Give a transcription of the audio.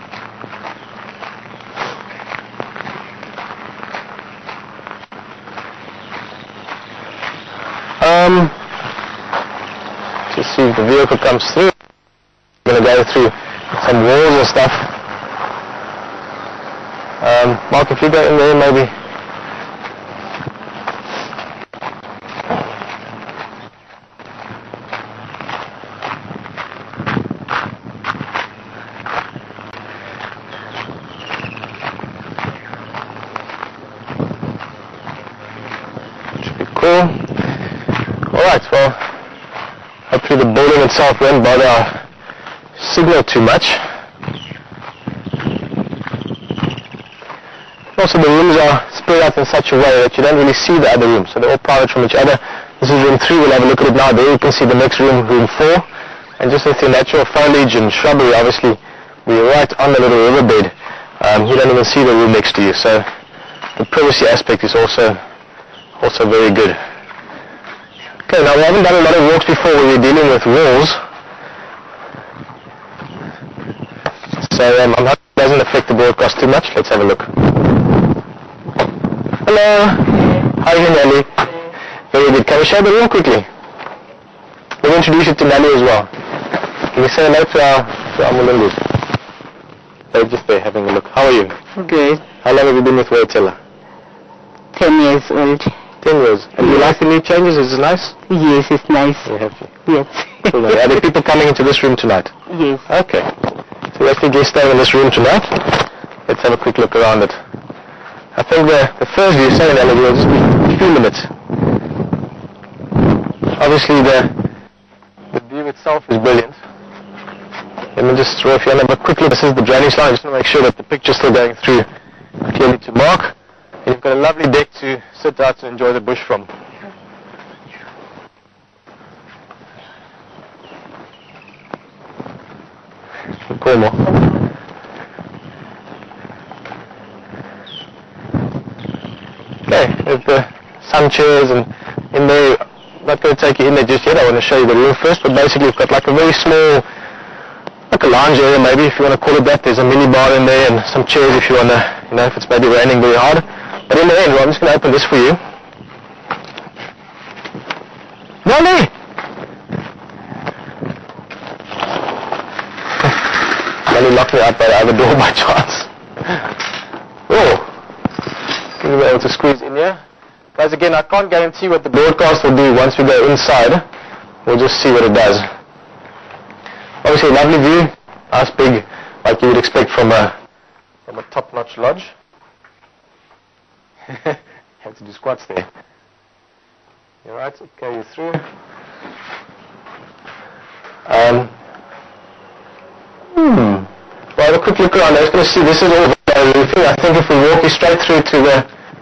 Um, to see if the vehicle comes through. I'm going to go through some walls and stuff. Um, Mark, if you go in there, maybe. Cool. Alright, well, hopefully the building itself won't bother our signal too much. Also the rooms are spread out in such a way that you don't really see the other rooms, so they're all private from each other. This is room 3, we'll have a look at it now. There you can see the next room, room 4. And just with the natural foliage and shrubbery, obviously, we're right on the little riverbed. Um, you don't even see the room next to you, so the privacy aspect is also also very good. Okay, now we haven't done a lot of walks before where we're dealing with walls. So um, I'm hoping it doesn't affect the broadcast too much. Let's have a look. Hello. How are you, Nelly? Very good. Can we show the room quickly? We'll introduce you to Nelly as well. Can you say hello to our, to our Mulungus? They're just there having a look. How are you? Good. How long have you been with Vuyatela? Ten years old. Ten years. And do you like the new changes? Is it nice? Yes, it's nice. You happy? Yes. Cool. Are there people coming into this room tonight? yes. Okay. So let's be guests staying in this room tonight. Let's have a quick look around it. I think the, the first view, saying that will just be a few minutes. Obviously the, the view itself is brilliant. Let me just throw a few want to have a quick look. This is the drainage line. I just want to make sure that the picture's still going through clearly to mark. You've got a lovely deck to sit out and enjoy the bush from. Como? Okay, there's the sun chairs and in there, not going to take you in there just yet, I want to show you the room first, but basically we've got like a very small, like a lounge area maybe if you want to call it that, there's a mini bar in there and some chairs if you want to, you know, if it's maybe raining very hard. But in the end, well, I'm just going to open this for you. Nelly! Nelly locked me out by the other door by chance. Oh, can you be able to squeeze in here? Guys, again, I can't guarantee what the broadcast will do once we go inside. We'll just see what it does. Obviously, lovely view, nice big, like you would expect from a from a top-notch lodge. Have to do squats there. You alright? Okay, you through. Um, hmm. Well, have a quick look around. I was going to see this is all. I think if we walk you straight through to the